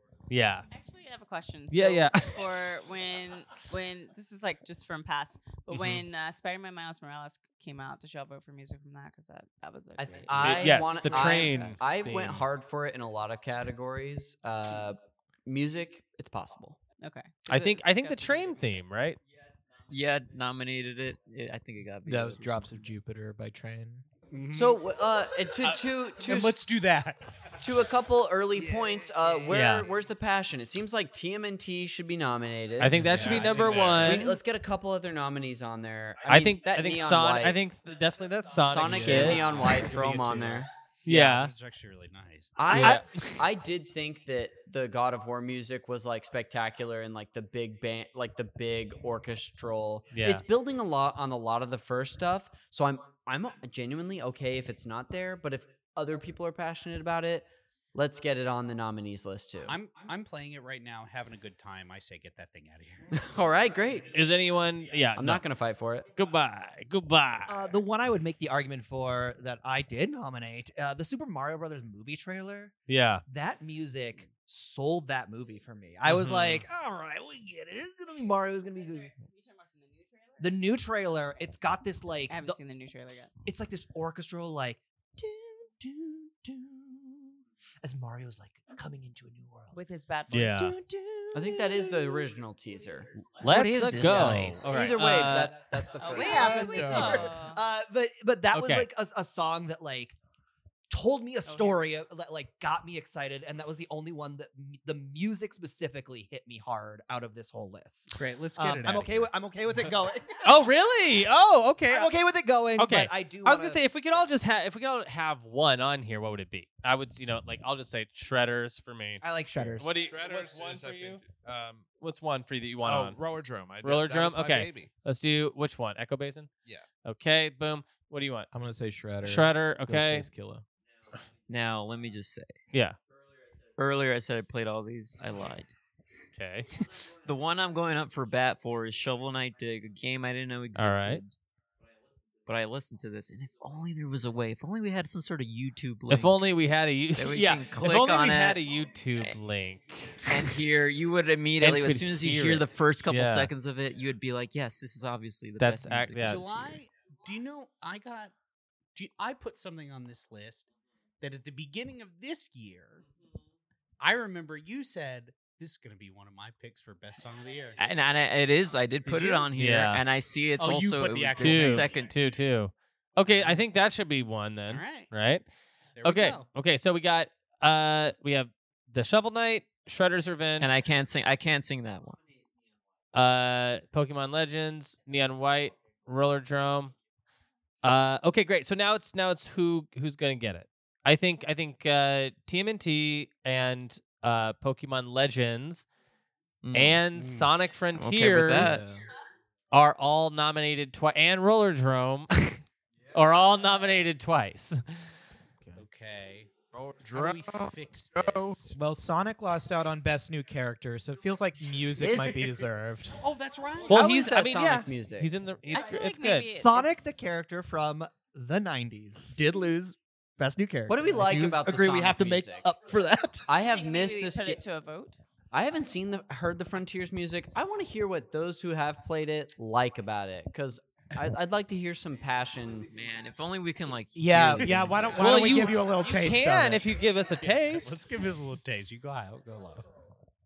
Yeah. actually I have a question Yeah, So yeah. for when when this is like just from past but Mm-hmm. Mhm. when uh, spider-man miles morales came out did y'all vote for music from that because that that was a I, great I yes, wanna- the I- train I, theme. went hard for it in a lot of categories. Uh, music, it's possible. okay I think I think the train theme, right? Yeah, nominated it. It- I think it got. That vetoed was or Drops of Jupiter by Train. So uh, and to to to Then let's do that. to a couple early points. Uh, where Yeah. where's the passion? It seems like TMNT should be nominated. I think that should be number We- one. let's get a couple other nominees on there. I, mean, think that I think neon Son- I white- think th- definitely that Sonic. Sonic shit. and Neon White, throw 'em on there. Yeah. It's actually really nice. I Yeah. I did think that the God of War music was like spectacular and like the big band, like the big orchestral. Yeah. It's building a lot on a lot of the first stuff, so I'm I'm genuinely okay if it's not there, but if other people are passionate about it, let's get it on the nominees list too. I'm I'm playing it right now, having a good time. I say get that thing out of here. All right, great. Is anyone? Yeah. I'm no. not gonna fight for it. Goodbye. Goodbye. Uh, the one I would make the argument for that I did nominate, uh, the Super Mario Brothers movie trailer. Yeah. That music sold that movie for me. I was Mhm. like, all right, we get it. It's gonna be Mario. It's gonna be good. The new trailer, it's got this like, i haven't the- seen the new trailer yet it's like this orchestral like, doo, doo, doo, as Mario's like coming into a new world. with his bad voice Yeah. I think that is the original teaser. Let's What is go. this place? All right, Either way, uh, that's that's the Oh, first. We wait, one. haven't wait, seen wait. her. Uh, but but that was Okay. like a, a song that like told me a story uh, that like got me excited, and that was the only one that m- the music specifically hit me hard out of this whole list. Great, let's Um, I'm okay with I'm okay with it going. Oh really? Oh okay. I'm okay with it going. Okay. but I do. I was wanna- gonna say if we could all just have if we could all have one on here, what would it be? I would you know like I'll just say shredders for me. I like Shredders. What do you? Shredders what's one is, for I you? think, um, What's one for you that you want oh, on? roller drum. I, Roller that drum? was my Okay. baby. Let's do which one? Echo Basin. Yeah. Okay. Boom. What do you want? I'm gonna say Shredder. Shredder. Okay. Ghostface Killah. Now, let me just say. Yeah. Earlier, I said I played all these. I lied. Okay. The one I'm going up for bat for is Shovel Knight Dig, a game I didn't know existed. right. But I listened to this, and if only there was a way. If only we had some sort of YouTube link. If only we had a Then YouTube. we Yeah. can If click only on we had a it. YouTube link. And here, you would immediately, could as soon as you hear hear it. the first couple Yeah. seconds of it, you would be like, "Yes, this is obviously the That's best." ac- music this yeah, year. July. Do you know I got? Do you- I put something on this list that at the beginning of this year, I Mm-hmm. remember you said this is going to be one of my picks for best song of the year. And, and I, it is. I did Did put it you? on here, Yeah. and I see it's Oh, you also put it the was- actual there's a Two. Two. second. Two. Two. Okay. I think that should be one All then. right. Right. There we Okay. go. Okay. So we got uh we have the Shovel Knight, Shredder's Revenge, And I can't sing. I can't sing that one. uh, Pokemon Legends, Neon White, Roller Drum. Uh, okay, great. So now it's now it's who who's gonna get it. I think I think uh, TMNT and uh, Pokemon Legends Mm, and Sonic Frontiers that. are all nominated twice, and Roller Drum are all nominated twice. Okay. How do we fix this? Well, Sonic lost out on best new character, so it feels like music Is- might be deserved. Oh, that's right. Well, How he's is that I mean, Sonic yeah, music? He's in the. It's, I gr- feel it's like good. maybe it- Sonic, the character from the '90s, did lose best new character. What do we If like you about the Agree, we Sonic have to make music? up for that. I have Maybe missed we this. put ga- it to a vote. I haven't seen the heard the Frontiers music. I want to hear what those who have played it like about it, because I'd, I'd like to hear some passion. Man, if only we can like. hear Yeah, the yeah, why music. don't- why Well, don't we you- give you a little taste of Can it? if you give us a taste. Let's give it a little taste. You go high, I'll go low.